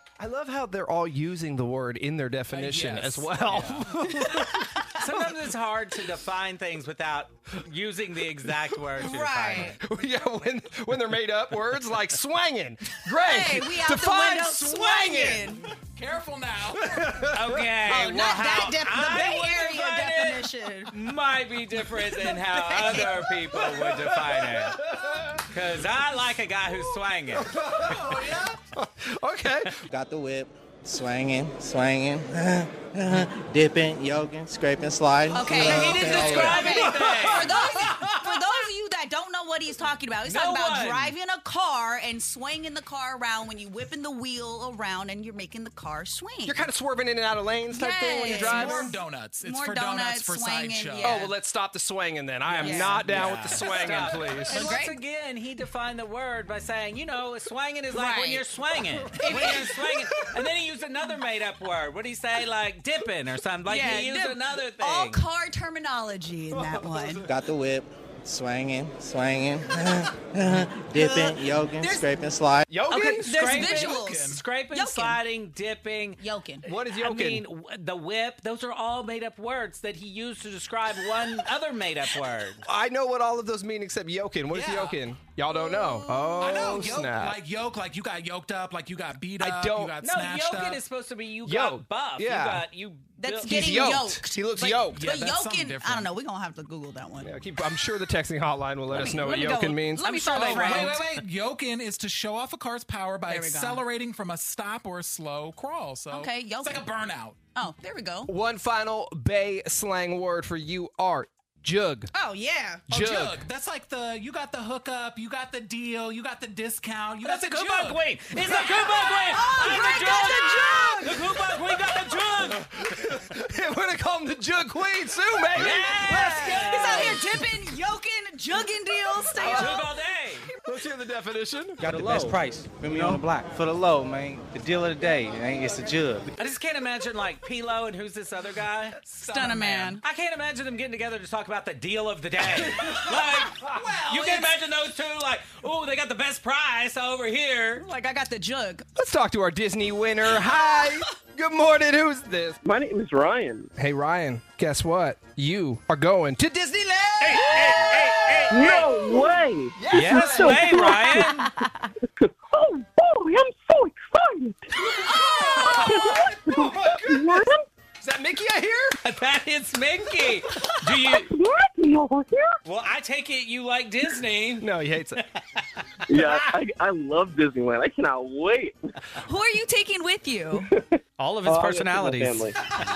I love how they're all using the word in their definition yes. as well. Sometimes it's hard to define things without using the exact words. to define Right. it. Yeah, when, when they're made up words like swangin'. Great. Hey, we out define the window swangin'. swinging. Careful now. Okay. Oh, well, not that how def- I the would Bay define Area it definition. Might be different than how other people would define it. Because I like a guy who's swanging. Okay. Got the whip, swinging, swinging, dipping, yoking, scraping, sliding. Okay. You know what I'm saying? All of that. For those, for those of you that don't know what what he's talking about. He's No talking about one. driving a car and swinging the car around when you whipping the wheel around and you're making the car swing. You're kind of swerving in and out of lanes type thing when you're Yes. driving. More donuts. It's More for donuts, donuts, for swinging, sideshow. yeah. Oh well, let's stop the swinging then. I am Yeah. not down with the Yeah. swinging, Stop. please. And once again, he defined the word by saying, you know, swinging is like Right. when you're swinging. when you're swinging. And then he used another made up word. What did he say? Like dipping or something. Like he used the- another thing. All car terminology in that one. Got the whip, swinging, swinging, dipping, yoking, scraping, slide. Okay, Scraping, sliding, dipping. Yoking. What is I yoking? mean, w- the whip. Those are all made up words that he used to describe one other made up word. I know what all of those mean except yoking. What is yoking? Y'all don't know. Oh I know, yoke, snap! like yoke, like you got yoked up, like you got beat up, I don't- you got No, snatched yoking up. is supposed to be you got Yoked, buff, you yeah. got- you That's built- getting yoked. He looks but, yoked. Yeah, But that's something yoking, I different. don't know. We're going to have to Google that one. Yeah, keep- I'm sure the texting hotline will let, us me- know let what me go- yoking means. let me I'm sure follow they Frank. will. Oh, Wait, wait, wait. Yoking is to show off a car's power by There we go. accelerating from a stop or a slow crawl. So Okay, yoking. it's like a burnout. Oh, there we go. One final Bay slang word for you are jug. Oh yeah, Oh, Jug. jug. That's like the you got the hookup, you got the deal, you got the discount, you That's got a the coupon jug. queen. It's a coupon queen. Oh, I'm Greg got the jug. The coupon queen got the jug. We're gonna call him the Jug Queen soon, baby. He's out here dipping, yoking, jugging deals. Stay up. Let's hear the definition. Got the best price. Been me on the block for the low, man. The deal of the day, man. It's a jug. I just can't imagine like Pilo and who's this other guy? Stunner Man. I can't imagine them getting together to talk about the deal of the day. like, you can imagine those two like, oh, they got the best price over here. Like I got the jug. Let's talk to our Disney winner. Hi. Good morning. Who's this? My name is Ryan. Hey Ryan, guess what? You are going to Disneyland. No way. Yes, This is so way, cool. Ryan. oh boy, I'm so excited. Oh Is that Mickey I hear? that is Mickey. Do you? Mickey over here. Well, I take it you like Disney. No, he hates it. Yeah, I, I love Disneyland. I cannot wait. Who are you taking with you? All of his Oh, I guess my personalities. family.